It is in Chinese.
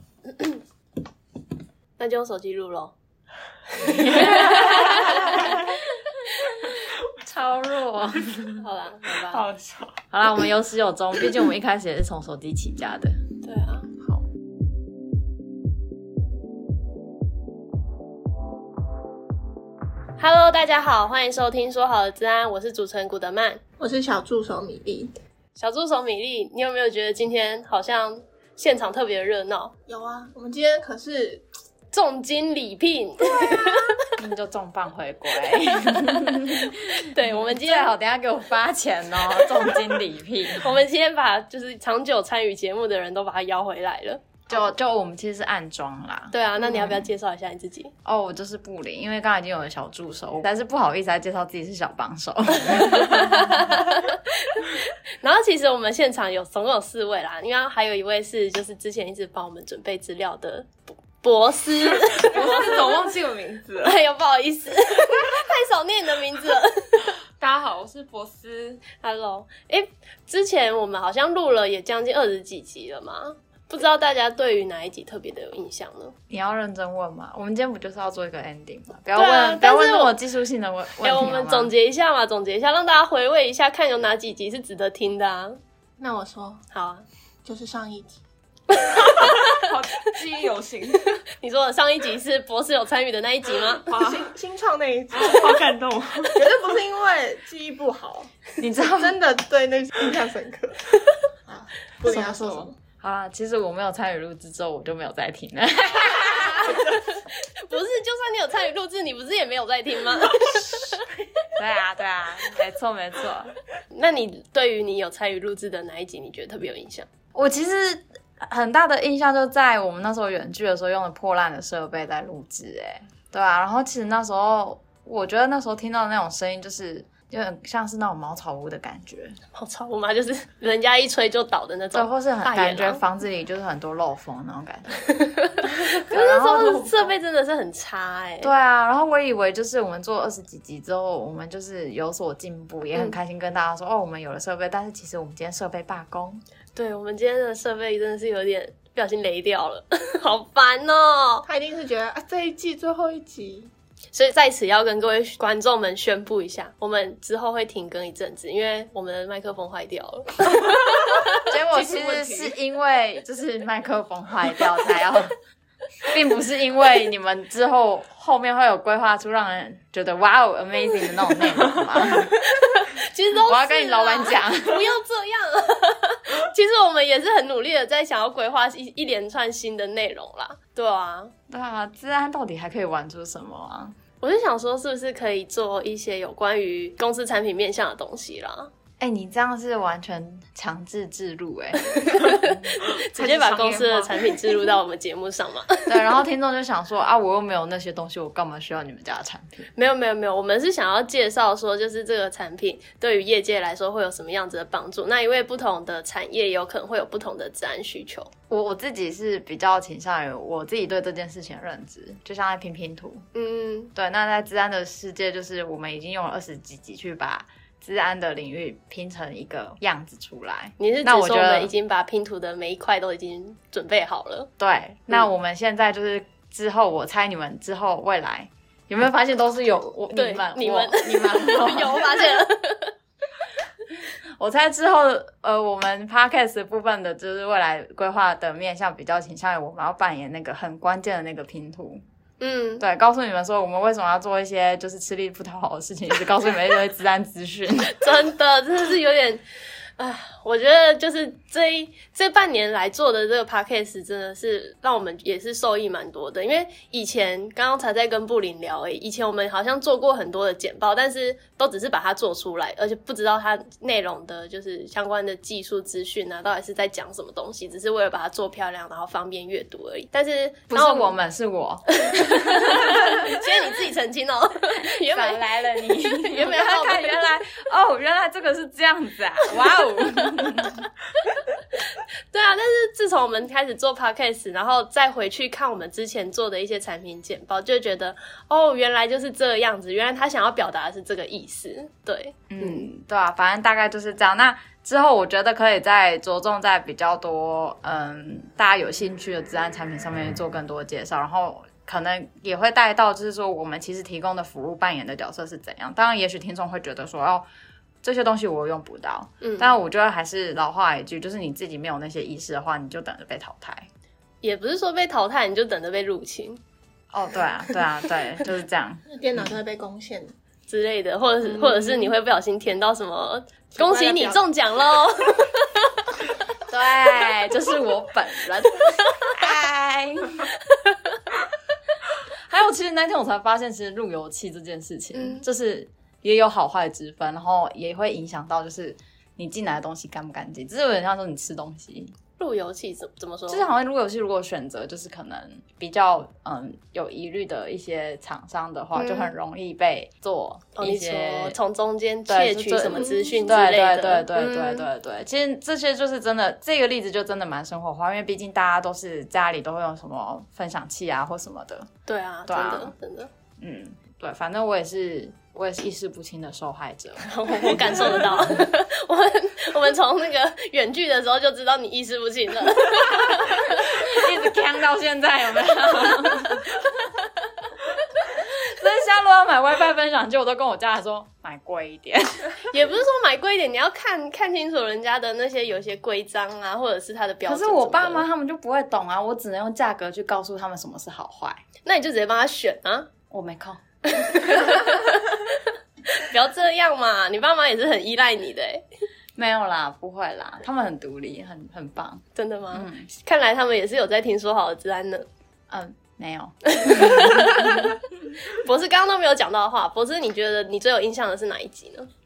那就用手机录咯。超 弱。嗯好啦，好吧。好笑。好啦，我们有始有终，毕竟我们一开始也是从手机起家 的。对啊，好。 Hello，大家好，欢迎收听《说好的治安》，我是主持人古德曼。我是小助手米粒，小助手米粒，你有没有觉得今天好像现场特别热闹？有啊，我们今天可是重金礼聘， 那就重磅回归，对我们今最天好等一下给我发钱 哦，重金礼聘。我们今天把就是长久参与节目的人都把他邀回来了。就就我们其实是暗装啦，对啊，那你要不要介绍一下你自己？哦，我就是布林，因为刚才已经有了小助手，但是不好意思，还介绍自己是小帮手。然后其实我们现场有总共有四位啦，因为还有一位是就是之前一直帮我们准备资料的博博斯， 我是总忘记我名 字了。哎呦不好意思， 太少念你的名字了。大家好，我是博斯。 Hello，哎、之前我们好像录了也将近二十几集了嘛，不知道大家对于哪一集特别的有印象呢？你要认真问吗？我们今天不就是要做一个 ending 吗？不要对问，啊不要但问是那我么技术性的问哎、问题我们好吗啊总结一下嘛，总结一下，让大家回味一下，看有哪几集是值得听的啊。那我说好啊，就是上一集，好，记忆犹新。你说的上一集是博士有参与的那一集 吗？新新创那一集，好感动。绝对不是因为记忆不好，你知道吗？真的对那集印象深刻。 啊，不知道说什么，好啦，其实我没有参与录制之后，我就没有再听了。不是，就算你有参与录制，你不是也没有在听吗？ 对啊，对啊，没错没错。那你对于你有参与录制的哪一集，你觉得特别有印象？我其实很大的印象就在我们那时候远距的时候用的破烂的设备在录制，哎，对啊。然后其实那时候我觉得那时候听到那种声音，就是有点像是那种茅草屋的感觉，好吵我妈就是人家一吹就倒的那对，种，或是很大野感觉狼房子里就是很多漏风那种感觉。 可是那时哦候设备真的是很差哎、对啊，然后我以为就是我们做二十几集之后，我们就是有所进步，也很开心跟大家说、哦，我们有了设备，但是其实我们今天设备罢工，对，我们今天的设备真的是有点不小心雷掉了， 好烦哦、他一定是觉得啊这一季最后一集，所以在此要跟各位观众们宣布一下，我们之后会停更一阵子，因为我们的麦克风坏掉了。 结果技其术问实题是因为就是麦克风坏掉才 要，并不是因为你们之后后面会有规划出让人觉得哇哦 amazing 的那种内容嘛。 其实都我要跟是你老板啦讲不要这样。啊 其实我们也是很努力的在想要规划一一连串新的内容啦。对啊，对啊，治安到底还可以玩出什么啊？我就想说，是不是可以做一些有关于公司产品面向的东西啦？哎、你这样是完全强制置入 哎、直接把公司的产品植入到我们节目上嘛？对，然后听众就想说啊，我又没有那些东西，我干嘛需要你们家的产品？没有没有没有，我们是想要介绍说，就是这个产品对于业界来说会有什么样子的帮助。那因为不同的产业有可能会有不同的治安需求。我我自己是比较倾向于我自己对这件事情的认知，就像在拼拼图。嗯，对，那在治安的世界，就是我们已经用了二十几集去把治安的领域拼成一个样子出来。你是指那我说觉我得们已经把拼图的每一块都已经准备好了？对，那我们现在就是之后，我猜你们之后未来有没有发现都是有我你对们你我们你们有我发现了，我猜之后，呃，我们 podcast 部分的，就是未来规划的面向比较倾向于我们要扮演那个很关键的那个拼图。 嗯，对，告诉你们说我们为什么要做一些就是吃力不讨好的事情，就是告诉你们一堆治安资讯。 真的真的是有点，唉，我觉得就是这一这半年来做的这个 podcast 真的是让我们也是受益蛮多的，因为以前刚刚才在跟布林聊诶，以前我们好像做过很多的简报，但是都只是把它做出来，而且不知道它内容的就是相关的技术资讯啊，到底是在讲什么东西，只是为了把它做漂亮，然后方便阅读而已。但是不是当我，们，是我。 现在你自己澄清哦，原少本来了你？ 原本要要看看，原来 哦，原来这个是这样子啊！哇哦，对啊，但是自从我们开始做 podcast，然后再回去看我们之前做的一些产品简报，就觉得哦，原来就是这样子，原来他想要表达的是这个意思。对，嗯，对啊，反正大概就是这样。那之后我觉得可以再着重在比较多，嗯，大家有兴趣的自然产品上面做更多介绍，然后可能也会带到，就是说我们其实提供的服务扮演的角色是怎样。当然，也许听众会觉得说，哦，这些东西我用不到，嗯但我觉得还是老话一句，就是你自己没有那些意识的话，你就等着被淘汰。也不是说被淘汰你就等着被入侵哦，对啊，对啊，对，就是这样。电脑就会被攻陷。之类的，或者嗯是、或者是你会不小心填到什么，恭喜你表中奖 喽！对，就是我本 人。哎， 还有，其实那天我才发现，其实路由器这件事情，嗯就是也有好坏之分，然后也会影响到就是你进来的东西干不干净。只是有点像说你吃东西，路由器怎怎么说？哦就是好像路由器如果选择就是可能比较嗯有疑虑的一些厂商的话，嗯就很容易被做哦，一你些、说从中间对窃取就嗯什么资讯之对类对的，对对对嗯对对，其实这些就是真的，这个例子就真的蛮生活化，因为毕竟大家都是家里都会用什么分享器啊或什么的，对啊，对真啊的真的，嗯，对，反正我也是我也是意识不清的受害者， 我我感受得到。我们我们从那个远距的时候就知道你意识不清了。一直扛到现在有没有？ 所以现在如果要买 WiFi 分享器，我都跟我家人说买贵一点。也不是说买贵一点，你要看看清楚人家的那些有些规章啊，或者是他的标可准。 是我爸妈，他们就不会懂啊，我只能用价格去告诉他们什么是好坏。那你就直接帮他选啊，我没空。不要这样嘛，你爸妈也是很依赖你的、欸，没有啦，不会啦，他们很独立，很很棒。真的吗？嗯看来他们也是有在听说好的治安呢。嗯，没有。博士刚刚都没有讲到的话，博士你觉得你最有印象的是哪一集呢？